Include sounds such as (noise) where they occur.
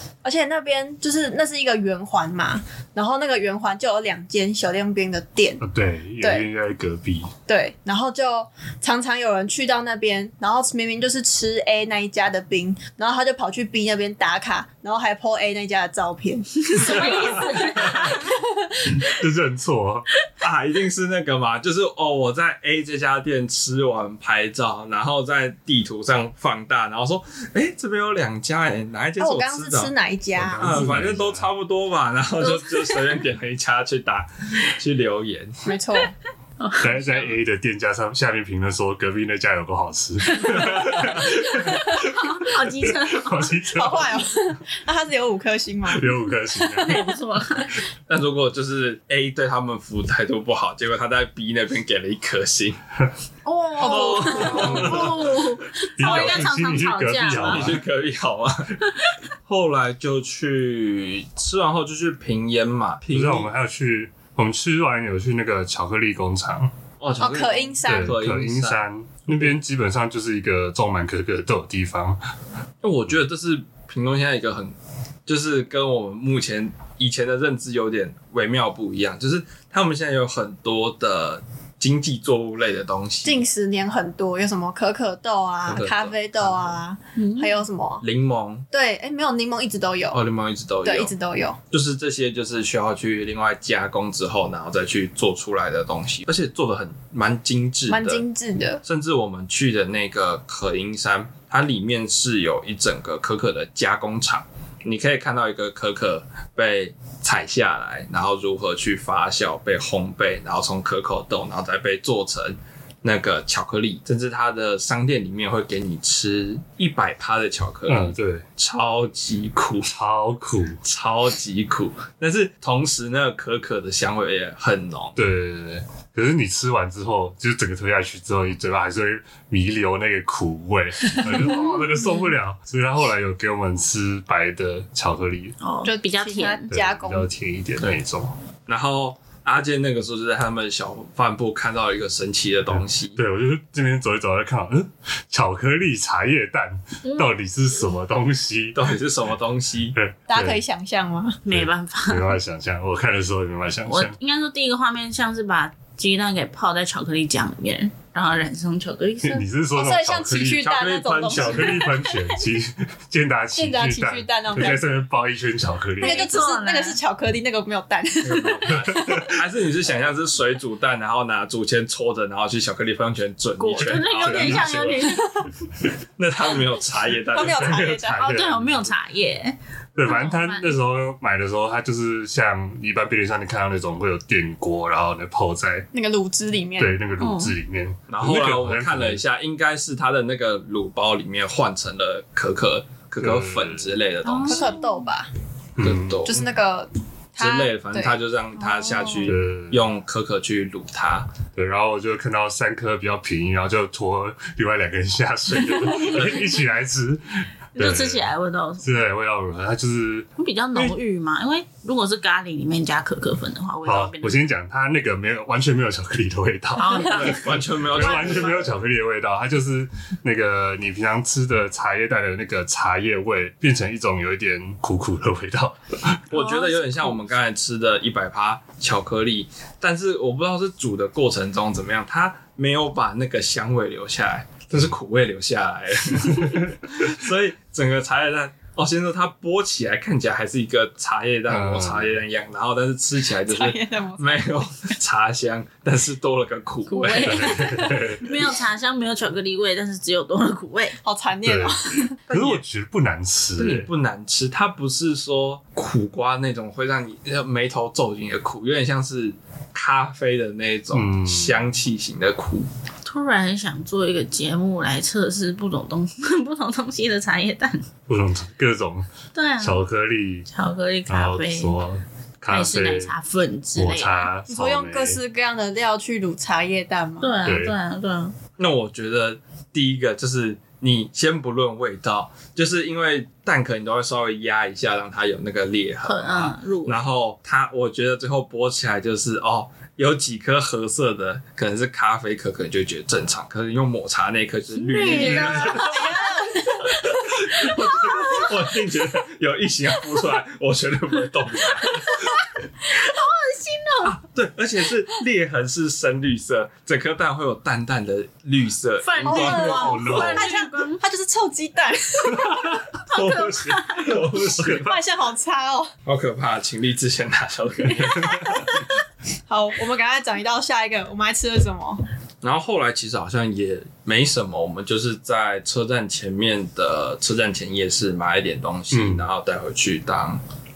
而且那边就是那是一个圆环嘛，然后那个圆环就有两间小亮兵的店，啊对，因为在隔壁，对，然后就常常有人去到那边，然后明明就是吃 A 那一家的冰，然后他就跑去 B 那边打卡，然后还 po A 那家的照片，什么意思？就认错，哦啊，一定是那个嘛，就是哦，我在 A 这家店吃完拍照，然后在地图上放大，然后说，哎、这边有两家、哎，哪一家那、是我刚刚吃是的啊？吃哪一家啊、啊，反正都差不多吧，然后就就随便点了一家去打去留言，没错，在在 A 的店家上下面评论说隔壁那家有个好吃，好机车，好吃真好好 (laughs) 坏哦。那他是有五颗星吗？有五颗星 (laughs) 啊，那也哎不错。但如果就是 A 对他们服务态度不好，结果他在 B 那边给了一颗星，哦，不，你我有应该常信心你常去吵隔壁架好吧吗你？去隔壁好吗？ (laughs) 后来就去吃完后就去平烟嘛，不平是，烟我们还有去，我们吃完有去那个巧克力工厂，哦哦，可音山对，可可音音山那边基本上就是一个种满可可豆的地方，因为我觉得这是屏东现在一个很，就是跟我们目前以前的认知有点微妙不一样，就是他们现在有很多的经济作物类的东西，近十年很多，有什么可可豆啊可可、豆咖啡豆啊，嗯还有什么？柠檬、对，哎，没有柠檬一直都有，奥利猫一直哦都有，对，一直都有。就是这些就是需要去另外加工之后，然后再去做出来的东西，而且做的很蛮精致的，蛮精致的，甚至我们去的那个可音山，它里面是有一整个可可的加工厂，你可以看到一个可可被采下来，然后如何去发酵、被烘焙，然后从可可豆，然后再被做成。那个巧克力，甚至它的商店里面会给你吃一百趴的巧克力，嗯，对，超级苦，超苦，超级苦， (laughs) 但是同时那个可可的香味也很浓。对对对对。可是你吃完之后，就是整个吞下去之后，你嘴巴还是会弥留那个苦 (laughs) 味，我就哦，那个受不了。所以他后来有给我们吃白的巧克力，哦，就比较其他甜。对加比较工。甜一点那一种。然后阿健那个时候就在他们小饭部看到一个神奇的东西，对，我就是这边走一走，就看到，嗯，巧克力茶叶蛋嗯到底是什么东西？到底是什么 (laughs) 东西？对，大家可以对想象吗？没办法，没办法想象，我看的时候也没办法想我象。应该说第一个画面像是把鸡蛋给泡在巧克力酱里面，然后染上巧克力色。 (laughs) 你是说哦，那所种以像巧克奇力趣蛋那种东西，巧克力喷泉， (laughs) 奇健达奇健达趣奇趣蛋那种就在上面包一圈巧克力那，个就只是那个是巧克力，那个没有蛋。 (laughs) 还是你是想象是水煮蛋，然后拿竹签戳着，然后去巧克力喷泉准果一就圈，那有 (laughs) 点像，有点像那他们没有茶叶蛋，他没有茶叶蛋哦，对，我没有茶叶，对，反正他那时候买的时候，他就是像一般便利商店看到那种会有电锅，然后呢泡在那个卤汁里面，对那个卤汁里面。嗯然后后那来个我们看了一下，应该是它的那个卤包里面换成了可可、可可嗯粉之类的东可西，可豆吧，好像，更多就是那个之嗯它类的，反正对他就让它下去嗯对用可可去卤它。对，然后我就看到三颗比较便宜，然后就拖另外两个人下水，就 (laughs) 一起来吃。对就吃起来味道对，味道如何？它就是比较浓郁嘛。因为如果是咖喱里面加可可粉的话，味道会好变。得哦我先讲，它那个没有完全没有巧克力的味 (laughs) 道，好对， (laughs) 完全没有对，完全没有巧克力的味道，它就是那个你平常吃的茶叶蛋的那个茶叶味，变成一种有一点苦苦的味道。我觉得有点像我们刚才吃的一百趴巧克力，但是我不知道是煮的过程中怎么样，它没有把那个香味留下来，但是苦味留下来了，所以整个茶叶蛋。哦，先说它剥起来看起来还是一个茶叶蛋嗯磨茶叶蛋样，然后但是吃起来就是茶叶蛋吗没有茶香，但是多了个苦苦味。味， (laughs) 没有茶香，没有巧克力味，但是只有多了苦味。好残念对哦。， (laughs) 可是我觉得不难吃、这也欸，不难吃，它不是说苦瓜那种会让你呃眉头皱紧的苦，有点像是咖啡的那种嗯香气型的苦。突然很想做一个节目来测试不懂东 (laughs) 不同东西的茶叶蛋， (laughs) 各种各种对啊，巧克力，巧克力然咖后啡、什么咖泰式奶啡、茶粉之抹类的。茶，你说用草莓各式各样的料去卤茶叶蛋吗？对啊，对对啊，对啊，那我觉得第一个就是你先不论味道，就是因为蛋壳你都会稍微压一下，让它有那个裂痕很啊。嗯入然后它，我觉得最后剥起来就是哦，有几颗褐色的，可能是咖啡可可你就觉得正常，可是用抹茶那颗就是绿绿绿的 (laughs) 我一定觉得有异形要孵出来，我绝对不会动它。好恶心哦、对，而且是裂痕是深绿色，整颗蛋会有淡淡的绿色泛绿荧光 (laughs) 好光，浓泛它绿光像。它就是臭鸡蛋，我不行，我不 (laughs) 行，卖相好差哦。好可怕！请立志先拿小可爱。好，我们赶快转移到下一个，我们还吃了什么？ (laughs) 然后后来其实好像也没什么，我们就是在车站前面的车站前夜市买一点东西，嗯然后带回去当